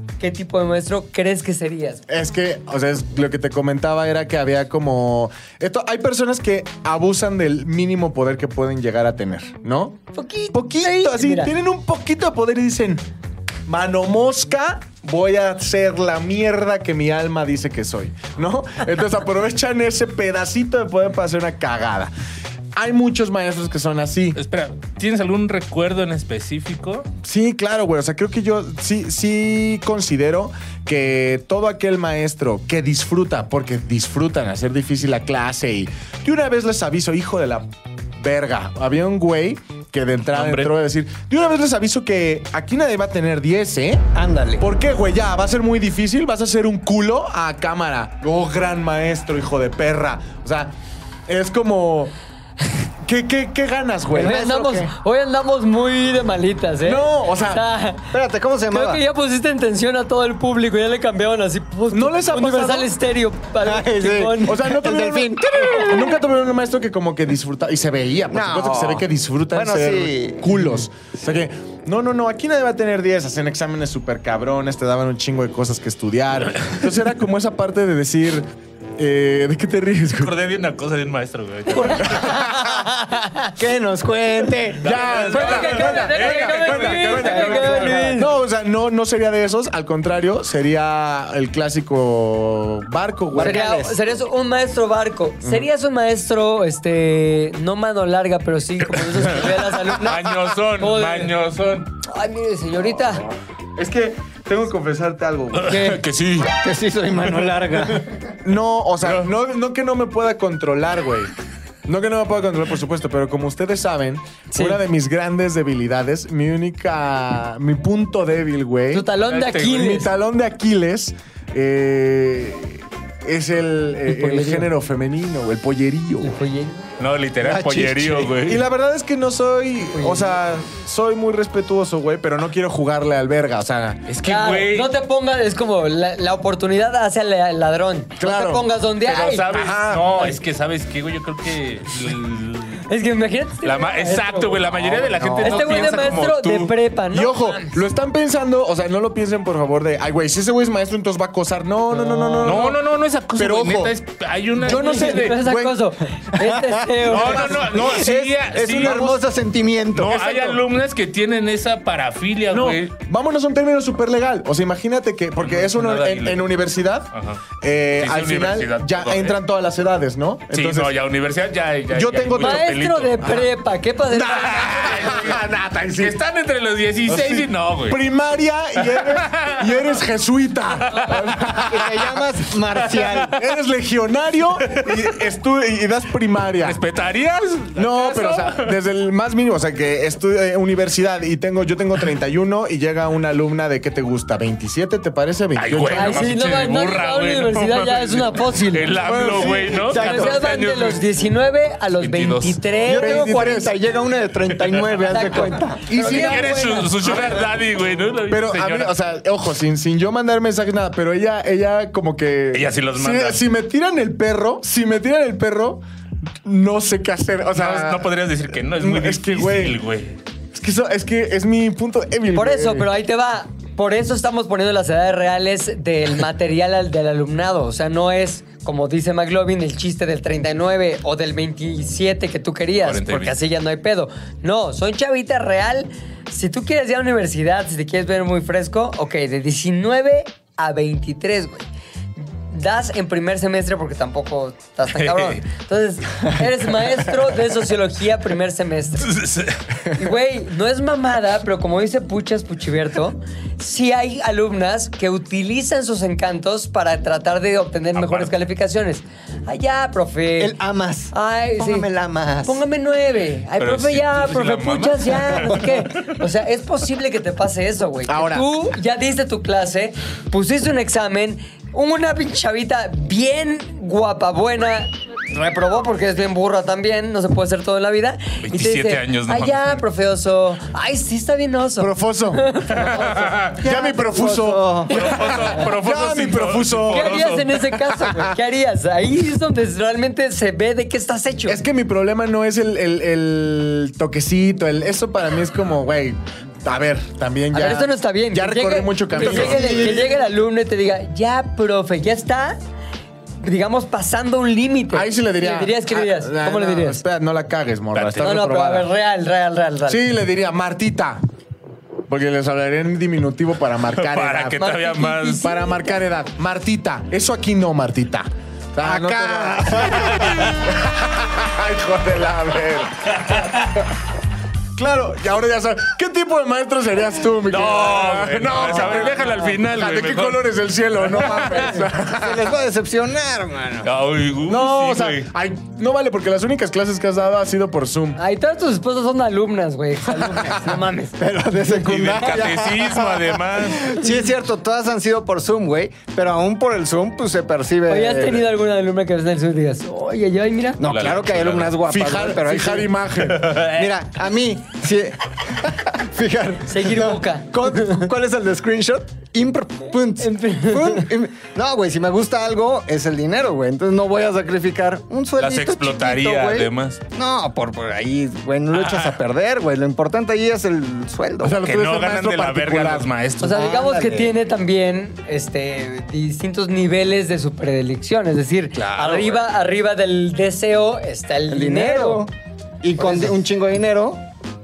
¿qué tipo de maestro crees que serías? Es que, o sea, es- lo que te comentaba era que había como. Esto, hay personas que abusan del mínimo poder que pueden llegar a tener, ¿no? Poquito. Poquito, Sí, así, mira. tienen un poquito de poder y dicen, mano mosca, voy a hacer la mierda que mi alma dice que soy, ¿no? Entonces aprovechan ese pedacito de poder para hacer una cagada. Hay muchos maestros que son así. Espera, ¿tienes algún recuerdo en específico? Sí, claro, güey. O sea, creo que yo sí, sí considero que todo aquel maestro que disfruta, porque disfrutan hacer difícil la clase y de una vez les aviso, hijo de la verga, había un güey que de entrada Hombre. entró a decir, de una vez les aviso que aquí nadie va a tener 10, ¿eh? Ándale. ¿Por qué, güey? Ya, va a ser muy difícil, vas a ser un culo a cámara. Oh, gran maestro, hijo de perra. O sea, es como... ¿Qué, qué, qué ganas, güey? Hoy andamos, hoy andamos muy de malitas, ¿eh? No, o sea, Espérate, ¿cómo se creo llamaba? que ya pusiste en tensión a todo el público, ya le cambiaron así. pues, ¿No les ha Universal pasado? Estéreo. para- Ay, sí. chingón. O sea, no El tuvieron, delfín. nunca tuvieron un maestro que como que disfrutaba. Y se veía, por No. supuesto que se ve que disfrutan Bueno, ser sí. culos. O sea que, no, no, no, aquí nadie va a tener 10. Hacían exámenes súper cabrones, te daban un chingo de cosas que estudiar. Entonces era como esa parte de decir, eh, ¿de qué te ríes, güey? Acordé de una cosa de un maestro, güey. Que nos cuente. Ya, Venga, venga, suelta, venga, suelta, venga, venga, suelta, Luis, suelta, venga, suelta. Luis. No, o sea, no, no sería de esos. Al contrario, sería el clásico barco, güey. Sería- serías un maestro barco. Serías un maestro, este, no mano larga, pero sí como de esos que ve a las alumnas. Mañosón, Joder. mañosón. Ay, mire, señorita. Es que tengo que confesarte algo, güey. ¿Qué? Que sí. Que sí soy mano larga. No, o sea, no, no que no me pueda controlar, güey. No que no me pueda controlar, por supuesto, pero como ustedes saben, Sí. una de mis grandes debilidades, mi única, mi punto débil, güey. Tu talón de Este, güey, Mi Aquiles. talón de Aquiles eh, es el, eh, el pollerío. género femenino, güey, el pollerío. El güey. pollerío. No, literal, Ah, pollerío, chichi. güey. Y la verdad es que no soy, o sea, soy muy respetuoso, güey, pero no quiero jugarle al verga, o sea. Es que, Claro, güey. no te pongas, es como la, la oportunidad hacia el el ladrón. No Claro. te pongas donde Pero hay. sabes, Ajá. no, es que sabes qué, güey, yo creo que l- Es que imagínate. la ma- exacto, güey, la mayoría de la no. gente no Este güey de piensa maestro como tú. de prepa, ¿no? y ojo, mames. lo están pensando, o sea, no lo piensen por favor de, ay, güey, si ese güey es maestro, entonces va a acosar. No, no, no, no, no. No, no, no, no es acoso, Pero güey, ojo. neta, es, hay una Yo no sé No de- es güey. acoso. Es deseo. No, no, no, no, sí, es sí, un hermoso sentimiento. No, hay alumnas que tienen esa parafilia, No, güey. vámonos a un término súper legal. O sea, imagínate que, porque No, es uno nada en, ilegal. en universidad, Ajá. eh, Sí, sí, al final universidad, ya todo, ¿eh? entran todas las edades, ¿no? Sí, no, ya universidad ya, ya- Yo ya hay tengo mucho Maestro pelito. de prepa, ¿qué pasa? Ah, nah, tan- que Están entre los 16 y no, güey. Primaria y eres, y eres jesuita. Y te llamas Marcial. eres legionario y, estu- y das primaria. ¿Respetarías? No, acaso? pero o sea, desde el más mínimo, o sea, que estudio eh, universidad y tengo, yo tengo 31 y llega una alumna de, ¿qué te gusta? ¿27 te parece? 28. güey, Ay, no sí, mames, no, pinche no, no, burra, la güey, no universidad ya mames. es una fósil. El AMLO, Bueno, sí, güey, ¿no? La universidad 14 va de años, los güey. 19 a los 22. 23. Yo tengo 23. 40 y llega una de 39, haz de cuenta. Y Pero si ¿quién era eres buena. su, su sugar daddy, güey, ¿no? La Pero a mí, señora. o sea, ojo, sin, sin yo mandar mensajes, nada, pero ella, ella como que. Ella sí los manda. Si, si me tiran el perro, si me tiran el perro, no sé qué hacer. O sea, no, no podrías decir que no, es muy no, es que, güey, difícil, güey. Es que, eso, es que es mi punto débil. Por güey. eso, pero ahí te va. Por eso estamos poniendo las edades reales del material al- del alumnado. O sea, no es, como dice McLovin, el chiste del 39 o del 27 que tú querías, 40 y porque 20. así ya no hay pedo. No, son chavitas real. Si tú quieres ir a la universidad, si te quieres ver muy fresco, ok, de 19 a 23, güey. Das en primer semestre porque tampoco estás tan cabrón. Entonces, eres maestro de sociología primer semestre. Y, Güey, no es mamada, pero como dice Puchas Puchiberto, sí hay alumnas que utilizan sus encantos para tratar de obtener mejores Aparte. calificaciones. Ay, ya, profe. El amas. Ay, Póngame sí. el amas. Póngame nueve. Ay, Pero profe, si ya, tú sí profe la mamas. Puchas, ya. no sé qué. O sea, es posible que te pase eso, güey. Que Ahora. Tú ya diste tu clase, pusiste un examen, una pinche chavita bien guapa, buena. Reprobó porque es bien burra también, no se puede hacer todo en la vida. Y te 27 años, no Ay, mames". ya, profe oso. Ay, sí, está bien oso. Profoso. ya mi profuso. profuso. Profuso, profuso Ya, mi sin- profuso. ¿Qué sin harías poroso. en ese caso, güey? ¿Qué harías? Ahí es donde realmente se ve de qué estás hecho. Es que mi problema no es el, el- el toquecito, el, eso para mí es como, güey, a ver, también A ya. ver, esto no está bien. Ya Que recorrí llegue- mucho camino. Que llegue, el, que llegue el alumno y te diga, ya, profe, ya está, digamos, pasando un límite. Ahí sí le diría. ¿Le dirías qué le dirías? "Ah, ¿Cómo le no, dirías? Espera, no la cagues, morra. Espérate. está no, no, pero a reprobada". ver, real, real, real, real. Sí, le diría Martita. Porque les hablaré en diminutivo para marcar Para edad. que todavía más. Para marcar edad. Martita. Eso aquí no, Martita. Ah, no te Acá. va- Hijo de la ver. Claro, y ahora ya sabes. ¿Qué tipo de maestro serías tú, mi No, güey, no, esa, güey, déjala al final, Ojalá, güey, ¿De qué mejor. color es el cielo? No mames. Se les va a decepcionar, mano. Ay, uy, No, sí, o sea, güey. ay, no vale, porque las únicas clases que has dado ha sido por Zoom. Ahí todas tus esposas son alumnas, güey. exalumnas, no mames. Pero de Y del secundaria. catecismo, además. Sí, es cierto, todas han sido por Zoom, güey. Pero aún por el Zoom, pues se percibe. Oye, ¿has tenido alguna alumna que ves en el sur y digas, oye, yo, ay, mira? No, La- claro que hay la- alumnas guapas, Fijar, güey, pero hay fijar que- imagen. Mira, a mí, sí. Fijar. Seguir boca. ¿Cuál, cuál es el de screenshot? Impr. punt, Impr. punt, im- No, güey, si me gusta algo, es el dinero, güey. Entonces no voy a sacrificar un sueldo. explotaría, además. No, por, por ahí, güey, no lo echas a perder, güey. Lo importante ahí es el sueldo. O sea, lo Que tuyo es no el ganan maestro de la verga particular. los maestros. O sea, digamos que Ándale. tiene también este, distintos niveles de su predilección. Es decir, Claro, arriba, arriba del deseo está el, el dinero. dinero. Y Por con eso. un chingo de dinero,